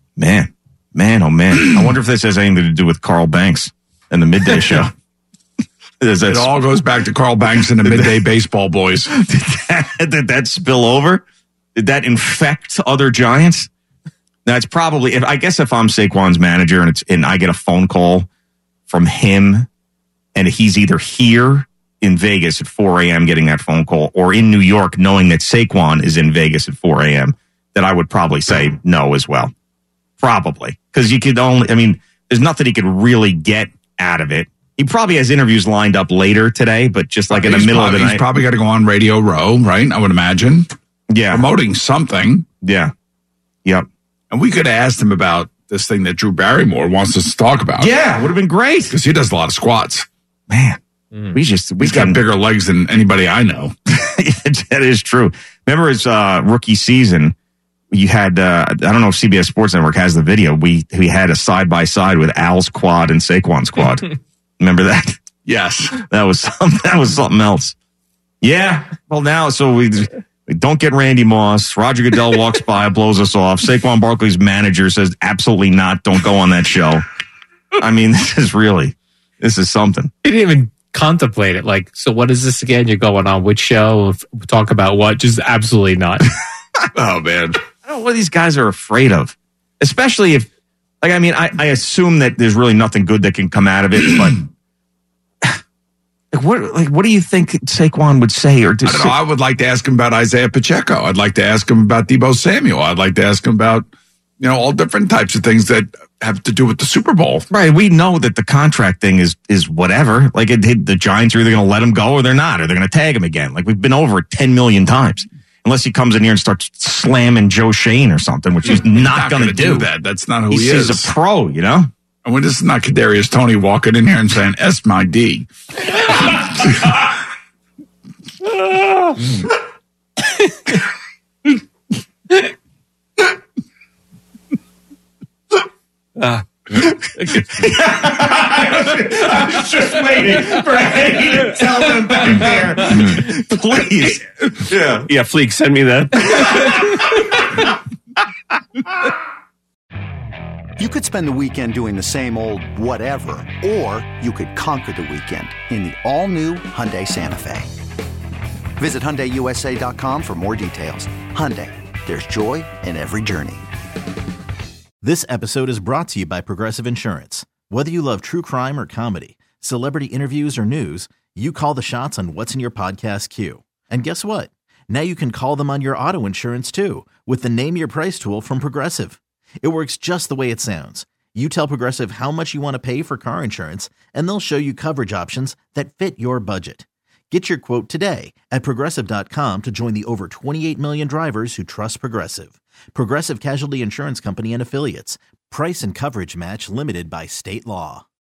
Man, man, oh man. I wonder if this has anything to do with Carl Banks and the midday show. Does that, It all goes back to Carl Banks and the midday baseball boys. did, that, did that spill over? Did that infect other Giants? That's probably. If I guess if I'm Saquon's manager and it's and I get a phone call from him, and he's either here in Vegas at 4 a.m. getting that phone call, or in New York knowing that Saquon is in Vegas at 4 a.m., that I would probably say no as well. Probably because you could only. I mean, there's nothing he could really get out of it He probably has interviews lined up later today, but just like in the He's middle probably, of the He's night. probably got to go on Radio Row, right? I would imagine yeah. promoting something. Yeah. Yep. And we could have asked him about this thing that Drew Barrymore wants us to talk about. Yeah. Would have been great. Because he does a lot of squats. Man. We just we He's got can- bigger legs than anybody I know. that is true. Remember his uh, rookie season? You had uh, I don't know if CBS Sports Network has the video. We we had a side by side with Al's quad and Saquon's quad. Remember that? Yes. That was some, that was something else. Yeah. Well, now so we, we don't get Randy Moss. Roger Goodell walks by, blows us off. Saquon Barkley's manager says, "Absolutely not. Don't go on that show." I mean, this is really this is something. They didn't even contemplate it. Like, so what is this again? You're going on which show? F- Talk about what? Just absolutely not. Oh, man. I don't know what these guys are afraid of, especially if, like, I mean, I, I assume that there's really nothing good that can come out of it, but like, what, like, what do you think Saquon would say or do? I don't know. I would like to ask him about Isaiah Pacheco. I'd like to ask him about Debo Samuel. I'd like to ask him about, you know, all different types of things that have to do with the Super Bowl. Right, we know that the contract thing is is whatever. Like it, it- the Giants are either going to let him go or they're not, or they're going to tag him again. Like we've been over it ten million times. Unless he comes in here and starts slamming Joe Shane or something, which he's not, going to gonna do. that. That's not who he, He's, is. he's a pro, you know. and when this is not Kadarius Tony walking in here and saying "S my D," just waiting for Eddie to tell them back there. Please. Yeah. Yeah, Fleek, send me that. You could spend the weekend doing the same old whatever, or you could conquer the weekend in the all-new Hyundai Santa Fe. Visit HyundaiUSA.com for more details. Hyundai, there's joy in every journey. This episode is brought to you by Progressive Insurance. Whether you love true crime or comedy, celebrity interviews or news, you call the shots on what's in your podcast queue. And guess what? Now you can call them on your auto insurance too with the Name Your Price tool from Progressive. It works just the way it sounds. You tell Progressive how much you want to pay for car insurance, and they'll show you coverage options that fit your budget. Get your quote today at progressive.com to join the over 28 million drivers who trust Progressive. Progressive Casualty Insurance Company and Affiliates. Price and coverage match limited by state law.